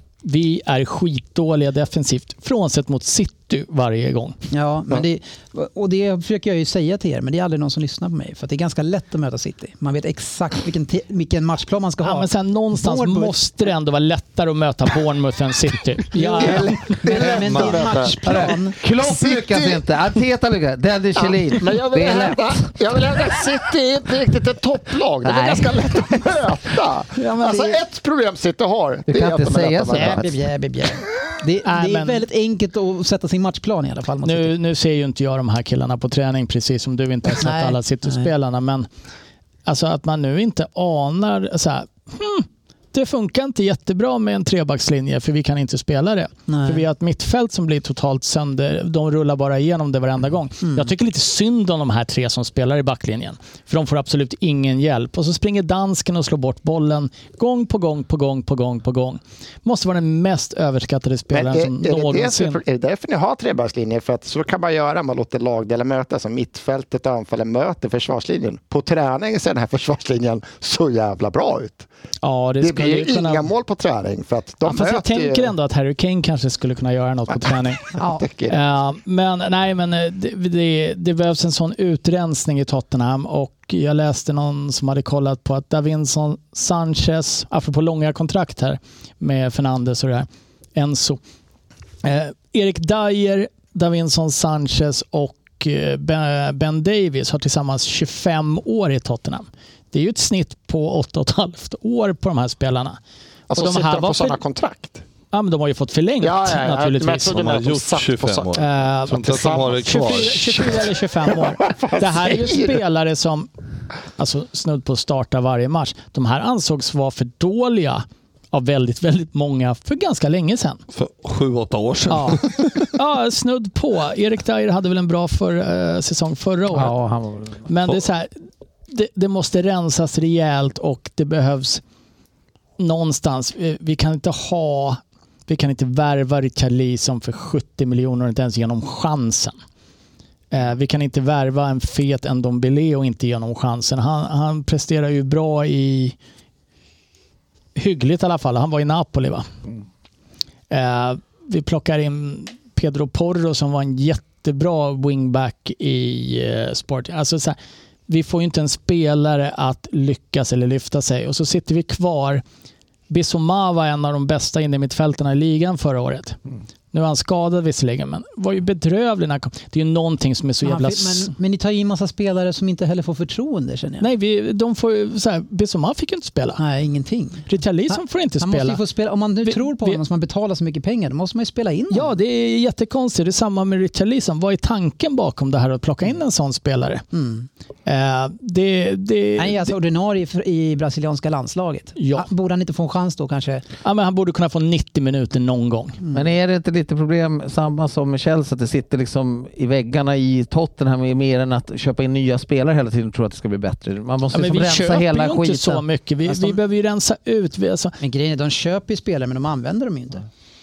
vi är skitdåliga defensivt, frånsett mot City varje gång. Ja, men det, och det försöker jag ju säga till er, men det är aldrig någon som lyssnar på mig. För att det är ganska lätt att möta City. Man vet exakt vilken, te- vilken matchplan man ska Ja, ha. men sen någonstans Bournemouth- måste det ändå vara lättare att möta Bournemouth än City. Ja, Det är lätt- det är men, lätt men man din vet det. matchplan... Klopp City- lyckas inte, Arteta lyckas, Daddy Kjellin. Men jag vill, det är lätt. hävda, jag vill hävda att City är inte riktigt ett topplag. Det är Nej. ganska lätt att möta. alltså det- ett problem City har. Du det kan är att inte de är lätta säga att så. möta. Jäbi, jäbi, jäbi. Det, Nej, det är men- väldigt enkelt att sätta sin matchplan i alla fall. mot City. nu, nu ser ju inte jag de här killarna på träning precis som du inte har sett Nej, alla City-spelarna. Men alltså att man nu inte anar så här, hmm, det funkar inte jättebra med en trebackslinje för vi kan inte spela det. Nej. För vi har ett mittfält som blir totalt sönder. De rullar bara igenom det varenda gång. Mm. Jag tycker lite synd om de här tre som spelar i backlinjen. För de får absolut ingen hjälp. Och så springer dansken och slår bort bollen gång på gång på gång på gång på gång. Måste vara den mest överskattade Men är, spelaren som är, det det någonsin. som, är det därför ni har trebackslinjer? För att så kan man göra, man låter lagdelar mötas. Som mittfältet och anfallen möter försvarslinjen. På träning ser den här försvarslinjen så jävla bra ut. Ja, det, Det, skulle blir ju ju kunna... inga mål på träning. För att de Ja, fast jag möter ju- tänker ändå att Harry Kane kanske skulle kunna göra något på träning. Jag tycker det. Eh, men nej, men eh, det, det, det behövs en sån utrensning i Tottenham och jag läste någon som hade kollat på att Davinson Sanchez, apropå långa kontrakt här med Fernandes och det här, Enzo. Eh, Erik Dyer, Davinson Sanchez och eh, Ben- Ben Davis har tillsammans 25 år i Tottenham. Det är ju ett snitt på 8,5 år på de här spelarna. Alltså, och de sitter här de på var för- sådana kontrakt? Ja, men de har ju fått förlängt men jag naturligtvis. trodde De mer har att de gjort satt på 25 så- år. Eh, Jag tror inte att de har det kvar. 24, 24 eller 25 år. Det här är ju säger du? spelare som alltså, snudd på att starta varje match. De här ansågs vara för dåliga av väldigt, väldigt många för ganska länge sedan. För sju, åtta år sedan. Ja, ja snudd på. Erik Dyer hade väl en bra för, eh, säsong förra året. Ja, han var väl... Men det är så här, det, det måste rensas rejält och det behövs någonstans. Eh, Vi kan inte ha, vi kan inte värva Richarlison som för 70 miljoner och inte ens genom chansen. Eh, Vi kan inte värva en fet Ndombele och inte genom chansen. Han, han presterar ju bra i, hyggligt i alla fall. Han var i Napoli va? Mm. Eh, vi plockar in Pedro Porro som var en jättebra wingback i eh, Sporting. Alltså, så här, vi får ju inte en spelare att lyckas eller lyfta sig och så sitter vi kvar. Bissoma var en av de bästa inne i mittfältarna i ligan förra året. Mm. Nu är han skadad visserligen, men var ju bedrövlig när han kom. Det är ju någonting som är så Ja, jävla... s- men, men ni tar in massa spelare som inte heller får förtroende känner jag. Nej, vi, de får ju... så här, Bissoma fick ju inte spela. Nej, ingenting. Richarlison Han- får inte Han spela. måste ju få spela. Om man nu Vi- tror på vi- honom som man betalar så mycket pengar, då måste man ju spela in Ja, honom. det är jättekonstigt. Det är samma med Richarlison. Vad är tanken bakom det här att plocka in en sån spelare? Mm. Eh, det, det, Han är alltså det, ordinarie för, i brasilianska landslaget. Ja. Ah, Borde han inte få en chans då kanske? ja, men han borde kunna få 90 minuter någon gång. Mm. Men är det inte lite problem, samma som med Chelsea, att det sitter liksom i väggarna i Tottenham mer än att köpa in nya spelare hela tiden och tro att det ska bli bättre. Man måste Ja, men liksom vi rensa köper hela ju skiten. inte så mycket. Vi, Alltså, vi de- behöver ju rensa ut. Vi, alltså, Men grejen är, de köper ju spelare men de använder dem ju inte.